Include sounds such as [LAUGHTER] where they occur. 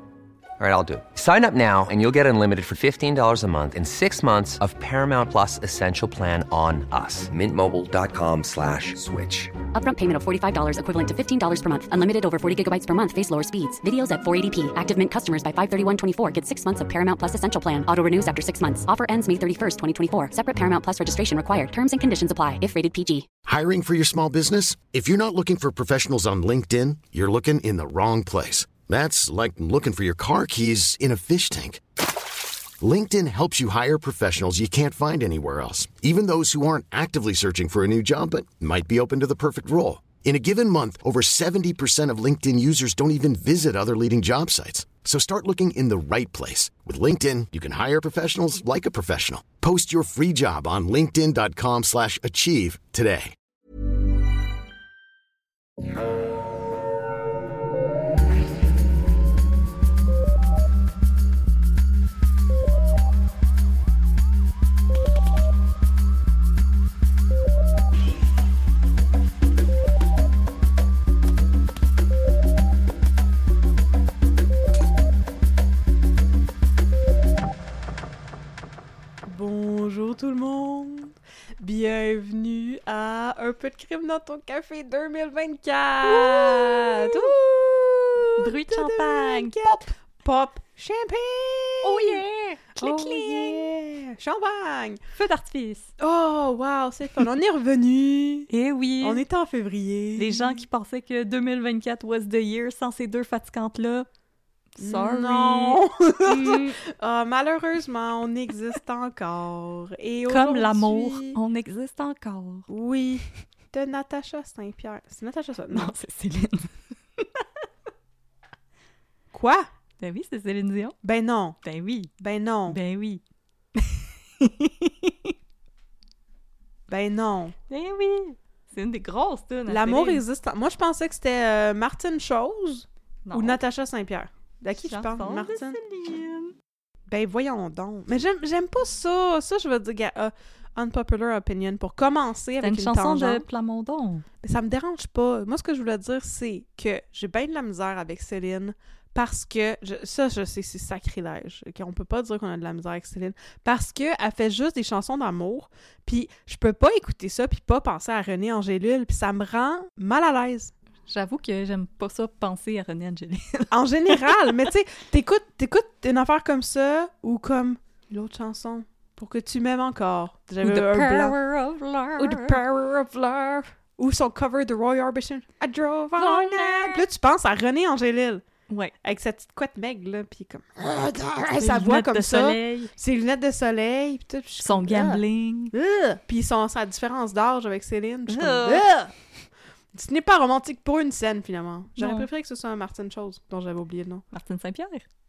All right, I'll do. it. Sign up now and you'll get unlimited for $15 a month in six months of Paramount Plus Essential Plan on us. Mintmobile.com slash switch. Upfront payment of $45 equivalent to $15 per month. Unlimited over 40 gigabytes per month. Face lower speeds. Videos at 480p. Active Mint customers by 531.24 get six months of Paramount Plus Essential Plan. Auto renews after six months. Offer ends May 31st, 2024. Separate Paramount Plus registration required. Terms and conditions apply if rated PG. Hiring for your small business? If you're not looking for professionals on LinkedIn, you're looking in the wrong place. That's like looking for your car keys in a fish tank. LinkedIn helps you hire professionals you can't find anywhere else, even those who aren't actively searching for a new job but might be open to the perfect role. In a given month, over 70% of LinkedIn users don't even visit other leading job sites. So start looking in the right place. With LinkedIn, you can hire professionals like a professional. Post your free job on linkedin.com/achieve slash achieve today. Bonjour tout le monde! Bienvenue à Un peu de crime dans ton café 2024! Ouh! Bruit de champagne! 2024. Pop! Champagne! Oh yeah! Clic, Oh clic! yeah! Champagne! Feu d'artifice! Oh wow, c'est fun! On est revenu! Eh oui! On est en février! Les gens qui pensaient que 2024 was the year sans ces deux fatigantes-là. Sorry! Non! Mm. Ah, malheureusement, on existe encore. Et Comme l'amour, aujourd'hui- on existe encore. Oui, de Natacha Saint-Pierre. C'est Natacha Saint-Pierre? Non, Non. c'est Céline. Quoi? Ben oui, c'est Céline Dion. Ben non! Ben oui. Ben non! Ben oui. Ben non! Ben oui. C'est une des grosses tunes. à L'amour Céline. existe. en- Moi, je pensais que c'était euh, Martine Chose Non. ou Natacha Saint-Pierre. À qui tu Chanson parles, de Martine? Céline. Ben voyons donc. Mais j'aime j'aime pas ça. Ça, je veux dire, gars, euh, unpopular opinion pour commencer C'est avec une, une, chanson de tangente. Plamondon. Mais ça me dérange pas. Moi, ce que je voulais dire, c'est que j'ai bien de la misère avec Céline parce que, je- ça, je sais, c'est sacrilège. ok? On peut pas dire qu'on a de la misère avec Céline parce qu'elle fait juste des chansons d'amour. Puis je peux pas écouter ça puis pas penser à René Angélil. Puis ça me rend mal à l'aise. J'avoue que j'aime pas ça penser à René Angelil. En général, [LAUGHS] mais tu sais, t'écoutes, t'écoutes une affaire comme ça ou comme l'autre chanson pour que tu m'aimes encore. Ou J'avais The un blanc. Power of Ou Love. Oh, The Power of Love. Ou son cover de Roy Orbison. I drove all night. Puis Là, tu penses à René Angélil Ouais. avec sa petite couette meg là, puis comme Ah, sa voix lunettes comme de ça, soleil. ses lunettes de soleil, puis tout. puis je suis Son comme, gambling. Ah. Ah. Puis son sa différence d'âge avec Céline. puis je suis comme, Ah. Ah. Ce n'est pas romantique pour une scène finalement. J'aurais Non. préféré que ce soit un Martin Chose dont j'avais oublié le nom. Martine Saint-Pierre.